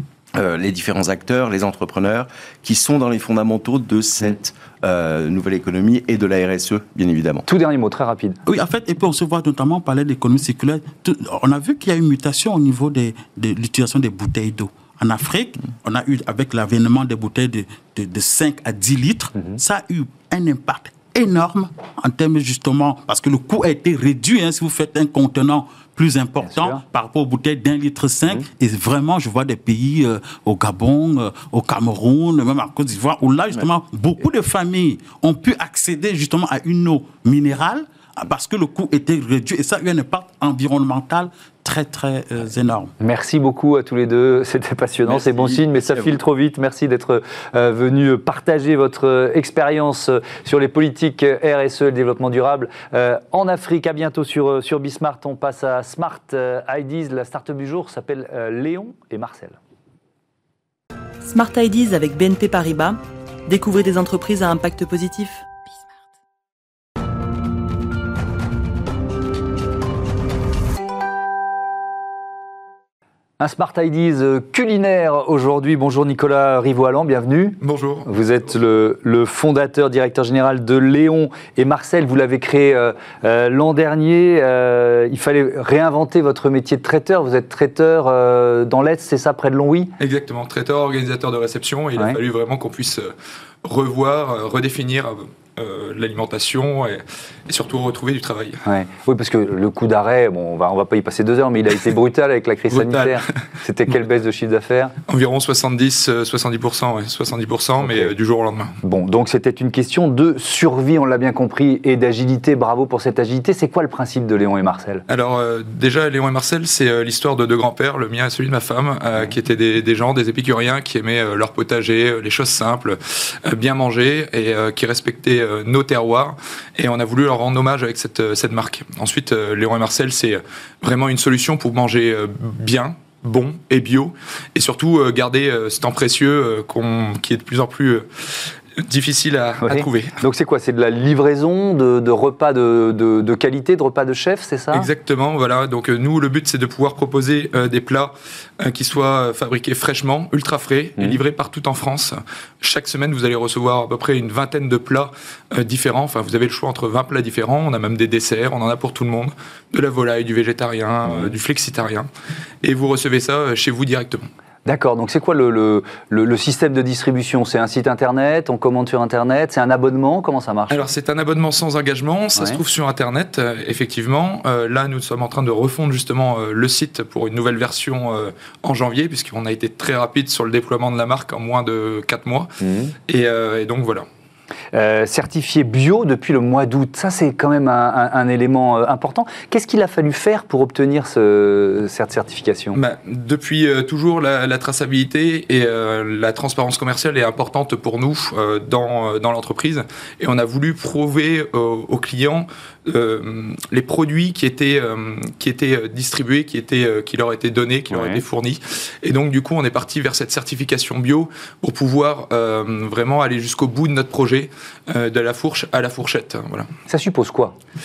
euh, les différents acteurs, les entrepreneurs, qui sont dans les fondamentaux de cette euh, nouvelle économie et de la RSE, bien évidemment. Tout dernier mot, très rapide. Oui, en fait, et puis on se voit notamment parler d'économie circulaire. On a vu qu'il y a une mutation au niveau de l'utilisation des bouteilles d'eau. En Afrique, on a eu, avec l'avènement des bouteilles de, de, 5 à 10 litres, mhm. ça a eu un impact énorme en termes justement, parce que le coût a été réduit. Hein, si vous faites un contenant plus important par rapport aux bouteilles d'un litre cinq. Et vraiment, je vois des pays euh, au Gabon, euh, au Cameroun, même en Côte d'Ivoire, où là, justement, beaucoup de familles ont pu accéder justement à une eau minérale parce que le coût était réduit. Et ça a eu un impact environnemental très très euh, énorme. Merci beaucoup à tous les deux, c'était passionnant, c'est bon signe, mais ça file trop vite. Merci d'être euh, venu partager votre euh, expérience sur les politiques RSE, le développement durable en Afrique. À bientôt sur, sur Bismart. On passe à Smart IDs. La start-up du jour s'appelle Léon et Marcel. Smart IDs avec BNP Paribas. Découvrez des entreprises à impact positif. Un Smart Ideas euh, culinaire aujourd'hui. Bonjour Nicolas Rivoalan, bienvenue. Bonjour. Vous êtes le, fondateur, directeur général de Léon et Marcel. Vous l'avez créé euh, euh, l'an dernier. il fallait réinventer votre métier de traiteur. Vous êtes traiteur dans l'Est, c'est ça, près de Longwy? Exactement, traiteur, organisateur de réception. Et il a fallu vraiment qu'on puisse revoir, redéfinir l'alimentation et, surtout retrouver du travail. Oui, parce que le coup d'arrêt, bon, on va, on va pas y passer deux heures, mais il a été brutal avec la crise sanitaire. C'était quelle baisse de chiffre d'affaires? Environ 70, 70%, ouais, 70%, mais du jour au lendemain. Bon, donc c'était une question de survie, on l'a bien compris, et d'agilité. Bravo pour cette agilité. C'est quoi le principe de Léon et Marcel? Alors, déjà, Léon et Marcel, c'est l'histoire de deux grands-pères, le mien et celui de ma femme, qui étaient des, des, gens, des épicuriens qui aimaient leur potager, les choses simples, bien manger et qui respectaient nos terroirs. Et on a voulu leur rendre hommage avec cette, cette marque. Ensuite, Léon et Marcel, c'est vraiment une solution pour manger bien, bon et bio, et surtout garder ce temps précieux qui est de plus en plus difficile à, trouver. Donc c'est quoi? C'est de la livraison de, repas de, qualité, de repas de chef, c'est ça? Exactement, voilà. Donc euh, nous, le but, c'est de pouvoir proposer euh, des plats euh, qui soient fabriqués fraîchement, ultra frais, et mmh. livrés partout en France. Chaque semaine, vous allez recevoir à peu près une vingtaine de plats différents. Enfin, vous avez le choix entre 20 plats différents. On a même des desserts, on en a pour tout le monde. De la volaille, du végétarien, mmh. du flexitarien. Et vous recevez ça chez vous directement. D'accord, donc c'est quoi le, le, système de distribution? C'est un site internet, on commande sur internet, c'est un abonnement, comment ça marche? Alors c'est un abonnement sans engagement, ça se trouve sur internet, euh, effectivement. Euh, là nous sommes en train de refondre justement euh, le site pour une nouvelle version en janvier, puisqu'on a été très rapide sur le déploiement de la marque en moins de 4 mois. Mmh. et donc voilà. Euh, certifié bio depuis le mois d'août. Ça, c'est quand même un, élément euh, important. Qu'est-ce qu'il a fallu faire pour obtenir cette certification? Bah, Depuis euh, toujours, la, traçabilité et la transparence commerciale est importante pour nous dans, dans l'entreprise. Et on a voulu prouver aux clients les produits qui étaient, qui étaient distribués, qui, étaient, qui leur étaient donnés, qui leur étaient fournis. Et donc, du coup, on est parti vers cette certification bio pour pouvoir vraiment aller jusqu'au bout de notre projet, de la fourche à la fourchette. Voilà. Ça suppose quoi?